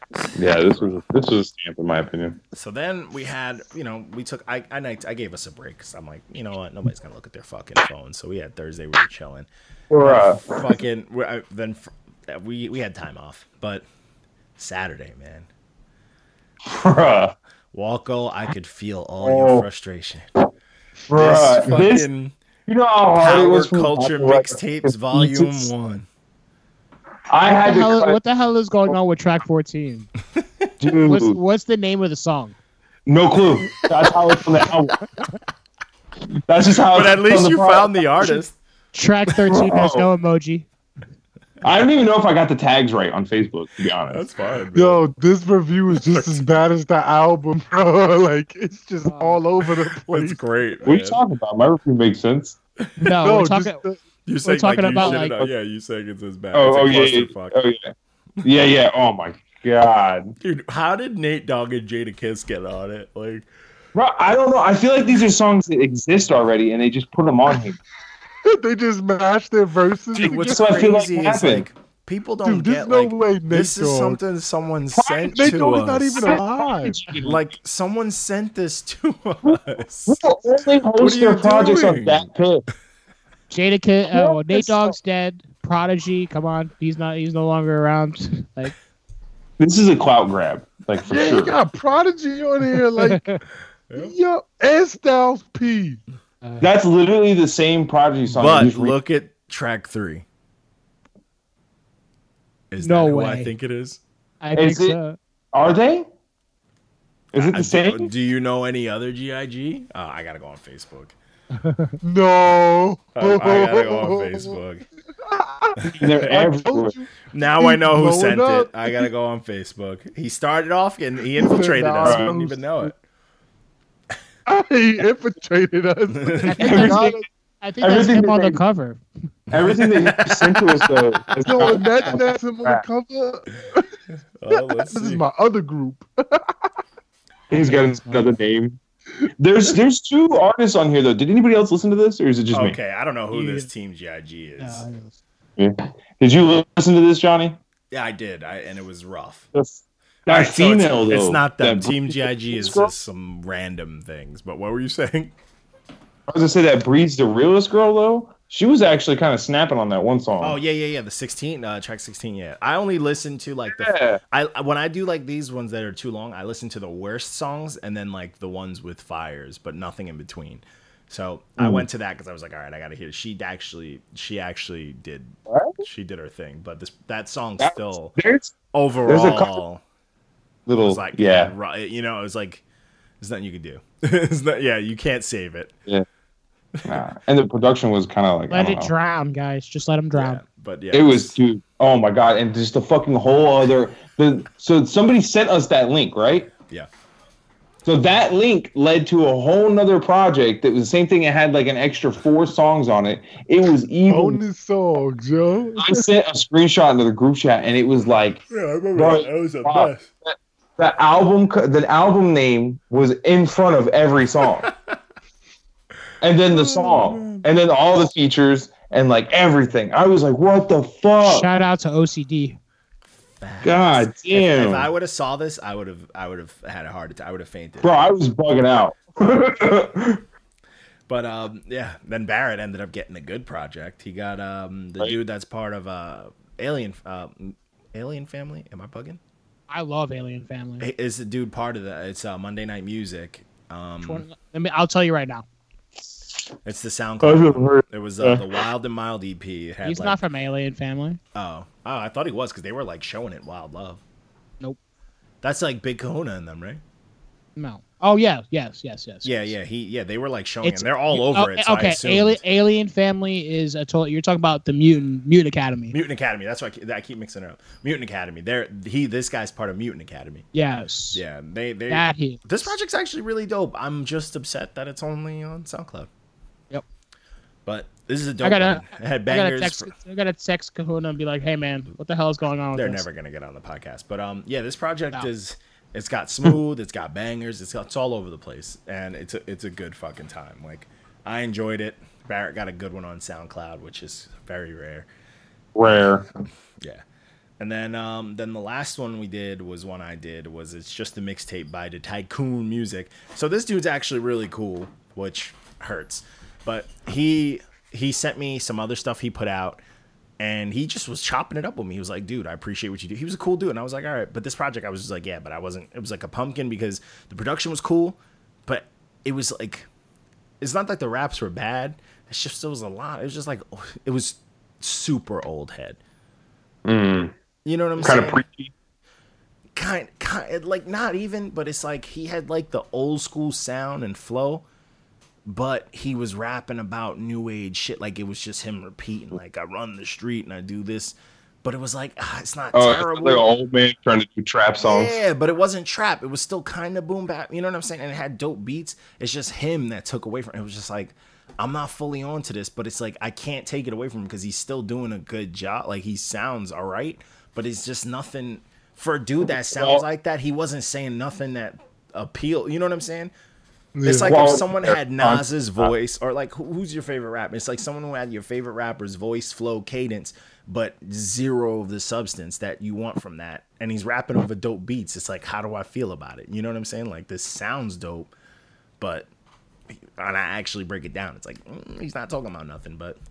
Yeah, this was this was a stamp in my opinion. So then we had, you know, we took I I, night, I gave us a break because I'm like, you know what, nobody's gonna look at their fucking phone. So we had Thursday, we were chilling. Or uh, fucking we I, then fr- uh, we we had time off, but Saturday, man, bruh, Walko, I could feel all your Oh. frustration. bruh, this, this fucking you know how hard it Power was for me Culture to write- mixtapes, volume It's- one. What I had the, to hell, cut, what the hell is going on with track 14? dude, What's, what's the name of the song? no clue. That's how it's on the album. That's just how. But it's at on least the you pro- found the artist. Track 13 has no emoji. I don't even know if I got the tags right on Facebook. To be honest, fine. Yo, this review is just as bad as the album, bro. Like, it's just all over the place. great. What are you talking about? My review makes sense. No, No, Oh, we're just uh, talking. the- You're saying, like, talking you about, shouldn't like- yeah, you saying it's as bad. Oh, oh yeah, yeah, oh yeah, yeah, yeah. Oh my god, Dude, how did Nate Dogg and Jada Kiss get on it? Like, bro. I don't know. I feel like these are songs that exist already, and they just put them on here. they just mashed their verses. dude, what's That's what I feel like crazy is happened. like people don't Dude, there's get no like way Nate this is Dogg- something someone sent Nate to Dogg is us. not even alive. Like someone sent this to us. People only host are their you projects doing? on that pit. Jada Kid, What oh, well, Nate is so- Dogg's dead. Prodigy, come on, he's not, he's no longer around. Like, This is a clout grab, like for Yeah, sure. you got Prodigy on here, like yo, and Styles P. That's literally the same Prodigy song. you But just re- look at track three. Is No that who I way. think it is? I Is think it- so. are they? Is it I the do- same? Do you know any other GIG? Oh, I gotta go on Facebook. No, I, I gotta go on Facebook. They're I everywhere. told you, Now I know who Blowing sent it. up. I gotta go on Facebook. He started off and he infiltrated us. We didn't even know it. he infiltrated I us. think that's, Everything- I think that's everything him on the that- cover. Everything that you sent to us though. is Yo, not- imagine that's him on the cover. Oh, let's This is see. my other group. He's got another name. There's there's two artists on here though. Did anybody else listen to this, or is it just Okay, I don't know who this Yeah. team GIG is. No, me? Yeah. Did you listen to this, Johnny? Yeah, I did. I and it was rough. That's All that right, so it's- female it's, though. not them. That- Team GIG is girl? just some random things. But what were you saying? I was gonna say that breeds the realest girl though. She was actually kind of snapping on that one song. Oh yeah, yeah, yeah. The sixteen, uh, track sixteen. Yeah, I only listen to like the. Yeah. I when I do like these ones that are too long, I listen to the worst songs and then like the ones with fires, but nothing in between. So I went to that because I was like, all right, I gotta hear. She actually, she actually did. What? She did her thing, but this that song That- still There's overall. there's a couple- It little was like, yeah, ru- you know, it was like, there's nothing you can do. It's not- yeah, you can't save it. nah. and the production was kind of like I Let don't it know. drown, guys. Just let him drown. Yeah, but yeah, It was dude. Oh my god! And just the fucking whole other. The so somebody sent us that link, right? Yeah. So that link led to a whole nother project that was the same thing. It had like an extra four songs on it. It Oh, was even. Bonus songs, yo. I sent a screenshot into the group chat, and it was like Yeah, I remember Bro, that. That was a wow. mess. the album. co- The album name was in front of every song, and then the song, and then all the features, and like everything. I was like, "What the fuck? Shout out to OCD. God If- If, damn!" I would have saw this, I would have, I would have had a heart attack. I would have fainted. Bro, I was bugging out. But um, yeah, then Barrett ended up getting a good project. He got um the Right. dude that's part of uh Alien uh, Alien Family. Am I bugging? I love Alien Family. Hey, Is the dude part of the? It's uh, Monday Night Music. Which Um, one- Let me, I'll tell you right now. it's the SoundCloud. Oh, heard. It was uh, Yeah. the Wild and Mild EP. It had, He's like- not from Alien Family. Oh, oh, I thought he was because they were like showing it Wild Love. Nope. That's like Big Kahuna in them, right? No. Oh yeah, yes, yes, yes. Yeah, yes. yeah, he, yeah, they were like showing It's- it. They're all over Oh, it. So I okay, assumed. Alien, Alien Family is a total. You're talking about the mutant mutant academy. Mutant Academy. That's why I keep, I keep mixing it up. Mutant Academy. They're he. This guy's part of Mutant Academy. yes. Yeah, they they. That he. This project's actually really dope. I'm just upset that it's only on SoundCloud. Yep. But this is a dope. I gotta- one. It had I gotta bangers. text. for- I gotta text Kahuna and be like, "Hey man, what the hell is going on?" With they're this? never gonna get on the podcast. But um, yeah, this project No. is it's got smooth, it's got bangers, it's got, it's all over the place, and it's a it's a good fucking time. Like I enjoyed it. Barrett got a good one on SoundCloud, which is very rare. Rare. Yeah. And then um, then the last one we did was one I did was it's just a mixtape by the Tycoon Music. So this dude's actually really cool, which hurts. But he he sent me some other stuff he put out and he just was chopping it up with me. He was like, dude, I appreciate what you do. He was a cool dude. And I was like, all right, but this project I was just like, yeah, but I wasn't it was like a pumpkin because the production was cool, but it was like it's not like the raps were bad. It's just it was a lot. It was just like it was super old head. You know what I'm Kind saying? of preachy. kind, kind like not even, but it's like he had like the old school sound and flow, but he was rapping about new age shit. Like it was just him repeating, like I run the street and I do this, but it was like ah, it's not Oh, it's terrible. like an old man trying to do trap songs. Yeah, but it wasn't trap. It was still kind of boom bap. You know what I'm saying? And it had dope beats. It's just him that took away from. It was just like I'm not fully on to this, but it's like I can't take it away from him because he's still doing a good job. Like he sounds all right, but it's just nothing for a dude that sounds Well- like that. He wasn't saying nothing that appeal. You know what I'm saying? Yeah. It's like Well, if someone had uh, Nas's voice, or like who, who's your favorite rapper? It's like someone who had your favorite rapper's voice, flow, cadence, but zero of the substance that you want from that. And he's rapping over dope beats. It's like, how do I feel about it? You know what I'm saying? Like this sounds dope, but and I actually break it down. It's like mm, he's not talking about nothing. But